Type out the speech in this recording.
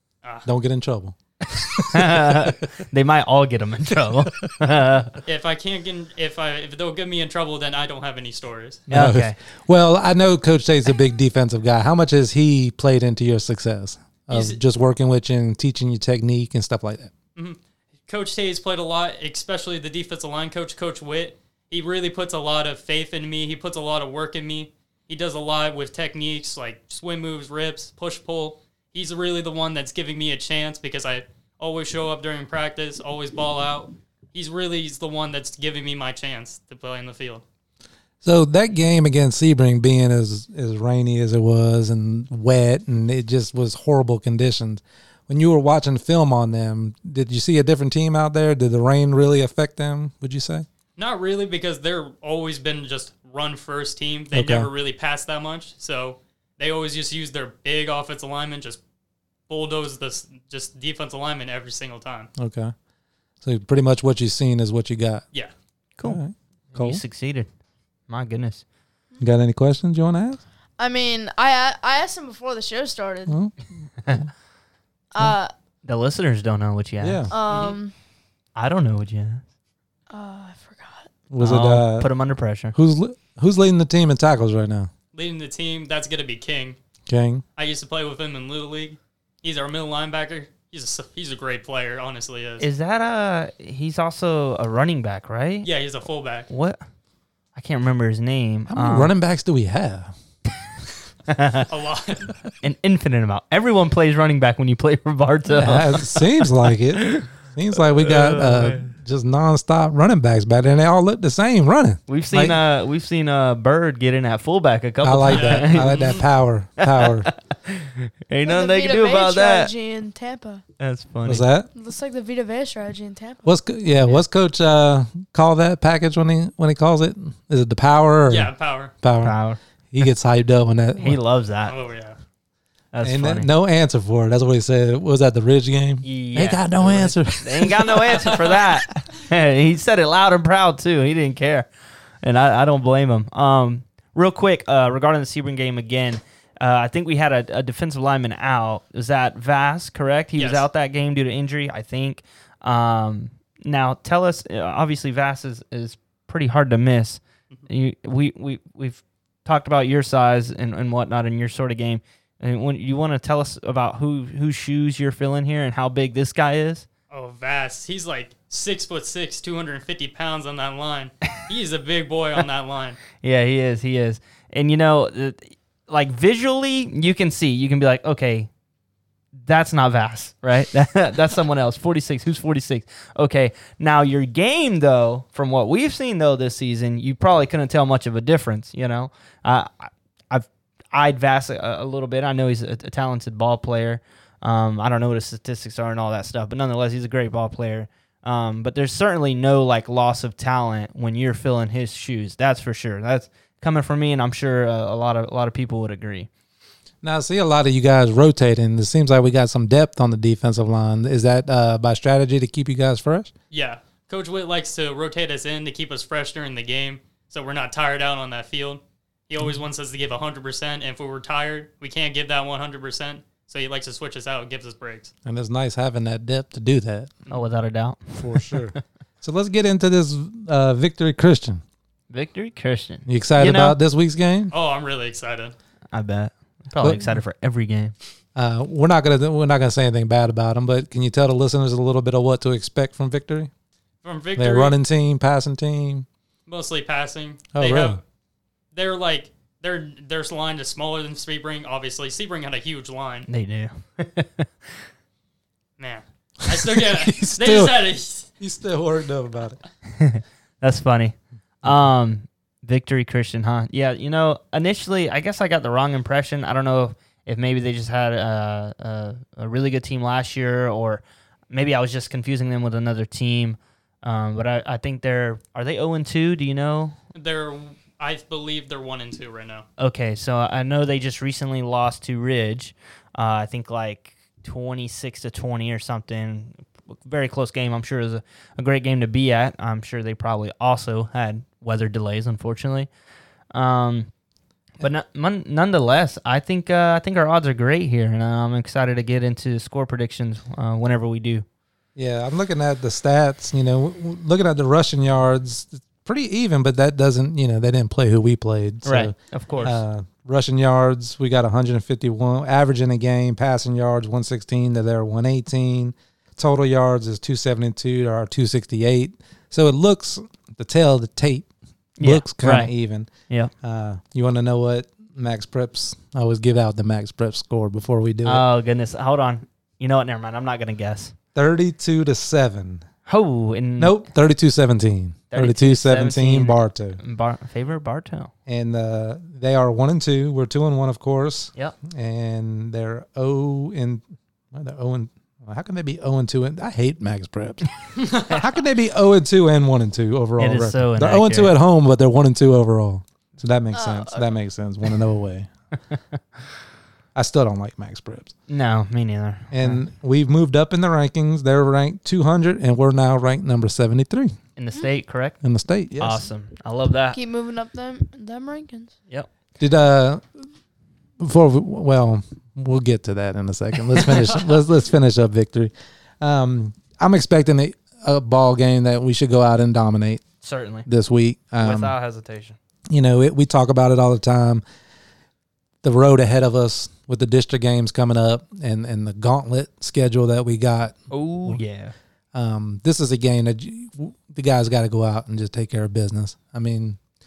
Ah. Don't get in trouble. they might all get them in trouble. If I can't get if I if they'll get me in trouble, then I don't have any stories. Yeah, okay. Well, I know Coach Tate's a big defensive guy. How much has he played into your success? of Is it- just working with you and teaching you technique and stuff like that. Coach Hayes played a lot, especially the defensive line coach, Coach Witt. He really puts a lot of faith in me. He puts a lot of work in me. He does a lot with techniques like swim moves, rips, push pull. He's really the one that's giving me a chance because I always show up during practice, always ball out. He's really he's the one that's giving me my chance to play in the field. So that game against Sebring, being as as rainy as it was and wet, and it just was horrible conditions. When you were watching film on them, did you see a different team out there? Did the rain really affect them? Would you say? Not really, because they're always been just run first team. They Okay. never really pass that much, so they always just use their big offensive lineman, just bulldoze this just defensive lineman every single time. Okay, so pretty much what you've seen is what you got. Yeah, Cool. All right. You Cool. succeeded. My goodness. You got any questions you want to ask? I mean, I I asked him before the show started. Hmm? Uh, The listeners don't know what you asked. Yeah. um, I don't know what you asked. oh, I forgot. Was it I'll uh, put them under pressure? who's le- who's leading the team in tackles right now? leading the team, that's gonna be King. King. I used to play with him in little league. He's our middle linebacker. He's a s- he's a great player, honestly. Is, Is that uh he's also a running back, right? yeah, he's a fullback. What? I can't remember his name. How many Um, running backs do we have? A lot. an infinite amount. Everyone plays running back when you play for Bartow. Yeah, it seems like it. Seems like we Oh, got uh, just nonstop running backs back there, and they all look the same running. We've seen Like- uh we've seen uh Bird get in at fullback a couple I like times. that. I like that power. Power. Like Ain't the nothing they can Vita do Vea about that. strategy in Tampa. That's funny. What's that? Looks like the Vita Vea strategy in Tampa. What's co- yeah? What's coach uh, call that package when he when he calls it? Is it the power? Or yeah, power. power. Power. He gets hyped up when that. He loves that. Oh yeah. That's and that- funny. no answer for it. That's what he said. Was that the Ridge game? Yeah. Ain't got no answer. They ain't got no answer for that. he said it loud and proud too. He didn't care, and I, I don't blame him. Um, real quick uh, regarding the Sebring game again, uh, I think we had a, a defensive lineman out. Was that Vass? Correct? He was Yes. out that game due to injury, I think. Um, now tell us. uh, Obviously, Vass is, is pretty hard to miss. You, we we we've talked about your size and, and whatnot in your sort of game. And when, you want to tell us about who whose shoes you're filling here and how big this guy is? Oh, vast. He's like six foot six, two hundred and fifty pounds on that line. He's a big boy on that line. Yeah, he is. He is. And you know, th- like visually, you can see. You can be like, okay, that's not Vass, right? that's someone else. Forty six. Who's forty six? Okay. Now your game, though, from what we've seen though this season, you probably couldn't tell much of a difference. You know, uh, I- I've eyed Vass a, a little bit. I know he's a, a talented ball player. Um, I don't know what his statistics are and all that stuff, but nonetheless, he's a great ball player. Um, but there's certainly no like loss of talent when you're filling his shoes. That's for sure. That's coming from me, and I'm sure uh, a lot of a lot of people would agree. Now I see a lot of you guys rotating. It seems like we got some depth on the defensive line. Is that uh, by strategy to keep you guys fresh? Yeah. Coach Witt likes to rotate us in to keep us fresh during the game so we're not tired out on that field. He Mm-hmm. always wants us to give 100%, and if we were tired, we can't give that 100%. So he likes to switch us out and gives us breaks. And it's nice having that depth to do that Oh, without a doubt, for sure. so let's get into this uh, victory, Christian. victory, Christian. You excited You know- about this week's game? Oh, I'm really excited. I bet. Probably But- excited for every game. Uh, we're not gonna we're not gonna say anything bad about them, but can you tell the listeners a little bit of what to expect from victory? From They're victory, running team, passing team. mostly passing. Oh, they really? have, they're like, their, their line is smaller than Sebring, obviously. Sebring had a huge line. They do. Man. I still get They still- just had a. You still worked up about it. That's funny. Um, victory, Christian, huh? Yeah. You know, initially, I guess I got the wrong impression. I don't know if, if maybe they just had a, a a really good team last year, or maybe I was just confusing them with another team. Um, but I, I think they're are they zero and two? Do you know? They're, I believe they're 1 and 2 right now. Okay, so I know they just recently lost to Ridge. Uh, I think like twenty six to twenty or something. Very close game. I'm sure it was a, a great game to be at. I'm sure they probably also had weather delays, unfortunately. Um, but no, mon- nonetheless, I think uh, I think our odds are great here, and I'm excited to get into score predictions uh, whenever we do. Yeah, I'm looking at the stats. You know, w- w- looking at the rushing yards, it's pretty even, but that doesn't. You know, they didn't play who we played. So, right, of course. Uh, Rushing yards, we got 151. Average in a game, passing yards 116 to their 118. Total yards is 272 to our 268. So it looks the tail of the tape Yeah, looks kind of right. even. Yeah. Uh, you want to know what Max Preps? I always give out the Max Prep score before we do it. Oh goodness. Hold on. You know what? Never mind. I'm not gonna guess. 32 to seven. Oh, and Nope, 32-17. 32-17 Bartow. Bar- favor Bartel. And uh, they are 1 and 2. We're 2 and 1 of course. Yep. And they're 0 and why they're 0 and how can they be 0 and 2 and I hate Max Preps. how can they be 0 and 2 and 1 and 2 overall? It is record? so they're 0 and 2 inaccurate. at home, but they're 1 and 2 overall. So that makes Oh, sense. okay. That makes sense. 1 and 0 away. I still don't like Max Preps. No, me neither. Uh, And we've moved up in the rankings. They're ranked 200 and we're now ranked number 73 in the state, correct? in the state. Yes. Awesome. I love that. Keep moving up them them rankings. Did uh before we, well, we'll get to that in a second. Let's finish let's let's finish up victory. Um I'm expecting a, a ball game that we should go out and dominate Certainly. this week. Um, Without hesitation. you know, it, we talk about it all the time. The road ahead of us with the district games coming up and and the gauntlet schedule that we got. Oh yeah. Um this is a game that you, the guys got to go out and just take care of business. I mean,